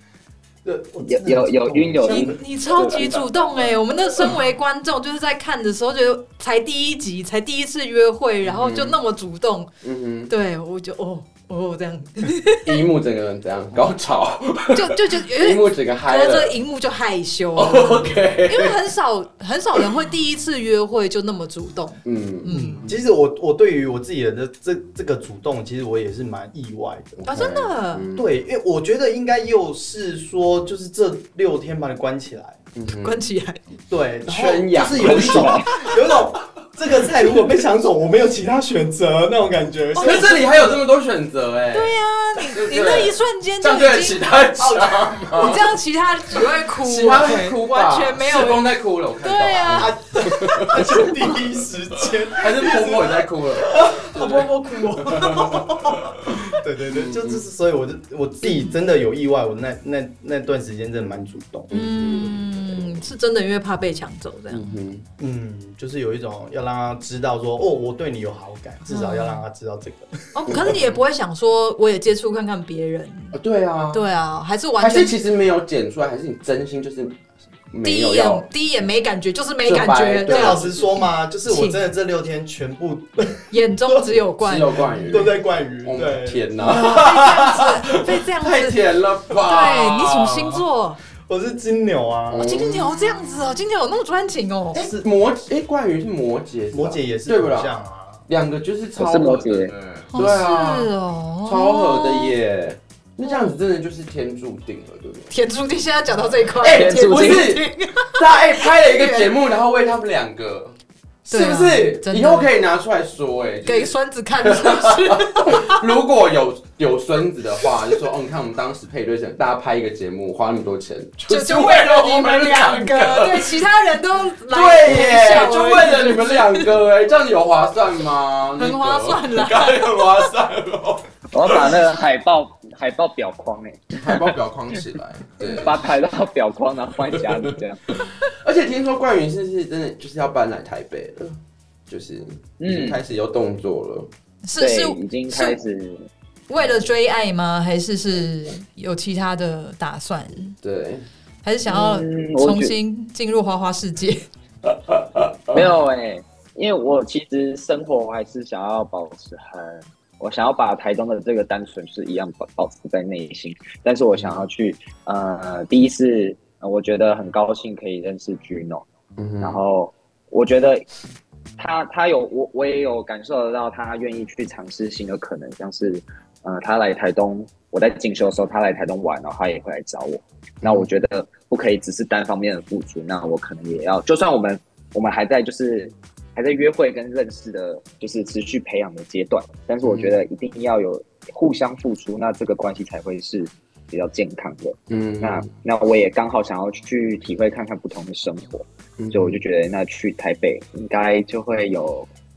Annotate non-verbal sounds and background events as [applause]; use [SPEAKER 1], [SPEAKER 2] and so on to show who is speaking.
[SPEAKER 1] 对，我真
[SPEAKER 2] 有
[SPEAKER 1] 的
[SPEAKER 2] 有有晕有
[SPEAKER 3] 你
[SPEAKER 2] 晕，
[SPEAKER 3] 你超级主动
[SPEAKER 2] 嗯
[SPEAKER 3] 哎、我们那身为观众，就是在看的时候，觉得才第一集，才第一次约会，然后就那么主动，
[SPEAKER 4] 嗯
[SPEAKER 3] 对我就哦哦这样，
[SPEAKER 4] 哼，一幕整个人怎样高潮，
[SPEAKER 3] [laughs] 就就
[SPEAKER 2] [laughs]
[SPEAKER 3] 就有
[SPEAKER 4] 一
[SPEAKER 3] 点
[SPEAKER 4] 幕整个嗨
[SPEAKER 3] 隔着
[SPEAKER 4] 了
[SPEAKER 3] 啊荧幕就害羞
[SPEAKER 4] [laughs]
[SPEAKER 3] 了，
[SPEAKER 4] ，OK，
[SPEAKER 3] 因为很少很少人会第一次约会就那么主动，
[SPEAKER 4] 嗯，
[SPEAKER 3] 嗯，
[SPEAKER 1] 其实我我对于我自己的这这这个主动，其实我也是蛮意外的。
[SPEAKER 3] 啊真的
[SPEAKER 4] 嗯，
[SPEAKER 1] 对，因为我觉得应该又是说，就是这六天把你关起来，
[SPEAKER 4] 嗯哼
[SPEAKER 3] 关起来，
[SPEAKER 1] 对，然后
[SPEAKER 4] 圈养
[SPEAKER 1] 就是有一种有一种这个菜如果被抢走，我没有其他选择那种感觉。所以
[SPEAKER 4] 那这里还有这么多选择哎，
[SPEAKER 3] 对呀、
[SPEAKER 4] 对不
[SPEAKER 3] 你
[SPEAKER 4] 对
[SPEAKER 3] 你那一瞬间就
[SPEAKER 4] 这样
[SPEAKER 3] 已
[SPEAKER 4] 对
[SPEAKER 3] 经
[SPEAKER 4] 其。他人讲
[SPEAKER 3] 你这样，其他只会哭，
[SPEAKER 4] 其他会哭吧，
[SPEAKER 3] 完全没有
[SPEAKER 4] 是风在哭了，我看到，
[SPEAKER 3] 对啊，
[SPEAKER 1] 啊，而且第一时
[SPEAKER 4] [laughs]
[SPEAKER 1] 间，
[SPEAKER 4] 还是婆婆也在哭了，
[SPEAKER 1] 我婆婆哭 [laughs] 对对对，就就是，所以我就我自己真的有意外，我那那那段时间真的蛮主动，
[SPEAKER 3] 嗯，是真的，因为怕被抢走这样。
[SPEAKER 4] 嗯哼，
[SPEAKER 1] 嗯，就是有一种要让他知道说，哦，我对你有好感，至少要让他知道这个。
[SPEAKER 3] 哦，可是你也不会想说，我也接触看看别人。
[SPEAKER 4] 啊对啊，
[SPEAKER 3] 对啊，还是完
[SPEAKER 4] 还是
[SPEAKER 3] 全
[SPEAKER 4] 其实没有剪出来，还是你真心就是没
[SPEAKER 3] 第一
[SPEAKER 4] 有要
[SPEAKER 3] 眼第一眼没感觉，就是没
[SPEAKER 4] 就
[SPEAKER 3] 感
[SPEAKER 4] 白
[SPEAKER 3] 觉，
[SPEAKER 1] 对，
[SPEAKER 4] 对
[SPEAKER 3] 啊
[SPEAKER 1] 老实说嘛，就是我真的这六天全部
[SPEAKER 3] 眼中只有怪
[SPEAKER 4] [laughs] 只，有关于
[SPEAKER 1] 都在灌鱼，
[SPEAKER 4] 嗯
[SPEAKER 1] 对，
[SPEAKER 4] 天哪，
[SPEAKER 3] 被这样子。
[SPEAKER 4] 太甜了吧？
[SPEAKER 3] 对你什么星？座？
[SPEAKER 1] 我是金牛啊，
[SPEAKER 4] 嗯
[SPEAKER 3] 金牛这样子哦，金牛有那么专情哦。
[SPEAKER 4] 是摩哎，关于是摩羯是吧，
[SPEAKER 1] 摩羯也是
[SPEAKER 4] 对不
[SPEAKER 1] 土
[SPEAKER 4] 啦？
[SPEAKER 1] 象啊，
[SPEAKER 4] 两个就是超
[SPEAKER 2] 我哦是摩
[SPEAKER 4] 合的耶对
[SPEAKER 3] 哦
[SPEAKER 4] 啊，
[SPEAKER 3] 是哦，
[SPEAKER 4] 超合的。耶。那这样子真的就是天注定了，对不对？
[SPEAKER 3] 田注定现在讲到这一块，
[SPEAKER 4] 哎
[SPEAKER 3] 田
[SPEAKER 4] 不
[SPEAKER 3] 注定
[SPEAKER 4] 是大 A 拍了一个节目，然后为他们两个，
[SPEAKER 3] 对
[SPEAKER 4] 是
[SPEAKER 3] 啊
[SPEAKER 4] 不是？
[SPEAKER 3] 真的
[SPEAKER 4] 以后可以拿出来说，哎，就
[SPEAKER 3] 给
[SPEAKER 4] 是
[SPEAKER 3] 孙子看是不
[SPEAKER 4] [laughs]
[SPEAKER 3] 是？
[SPEAKER 4] 如果有有孙子的话，就说哦，你看我们当时配对是大家拍一个节目，花那么多钱，
[SPEAKER 3] 就是就为了你们两个，对，其他人都来
[SPEAKER 4] 对
[SPEAKER 3] 一下
[SPEAKER 4] 耶，就为了你们两个哎，这样有划算吗？
[SPEAKER 3] [laughs] 很划算啦
[SPEAKER 4] 当然很划算
[SPEAKER 2] [laughs]
[SPEAKER 4] 喽。
[SPEAKER 2] 我要把那个海报海报裱框哎、
[SPEAKER 4] 海报裱框起来，对。
[SPEAKER 2] 把海报裱框然后放在家里这样。
[SPEAKER 4] 而且听说冠云是不是真的就是要搬来台北了？就是已经
[SPEAKER 2] 嗯
[SPEAKER 4] 开始有动作了。
[SPEAKER 3] 是
[SPEAKER 2] 对
[SPEAKER 3] 是，
[SPEAKER 2] 已经开始
[SPEAKER 3] 为了追爱吗？还是是有其他的打算？
[SPEAKER 4] 对，
[SPEAKER 3] 还是想要
[SPEAKER 2] 嗯我
[SPEAKER 3] 重
[SPEAKER 2] 觉
[SPEAKER 3] 新进入花花世界？
[SPEAKER 2] 没有哎、因为我其实生活我还是想要保持很，我想要把台中的这个单纯是一样保保持在内心，但是我想要去呃，第一次呃我觉得很高兴可以认识 Gino，
[SPEAKER 4] 嗯哼
[SPEAKER 2] 然后我觉得他他有我我也有感受得到他愿意去尝试新的可能，像是呃他来台东，我在进修的时候他来台东玩，然后他也会来找我。那我觉得不可以只是单方面的付出，那我可能也要，就算我们我们还在就是还在约会跟认识的，就是持续培养的阶段，但是我觉
[SPEAKER 4] 嗯
[SPEAKER 2] 得一定要有互相付出，那这个关系才会是比较健康的。
[SPEAKER 4] 嗯
[SPEAKER 2] 那那我也刚好想要去体会看看不同的生活，
[SPEAKER 4] 嗯
[SPEAKER 2] 所以我就觉得那去台北应该就会有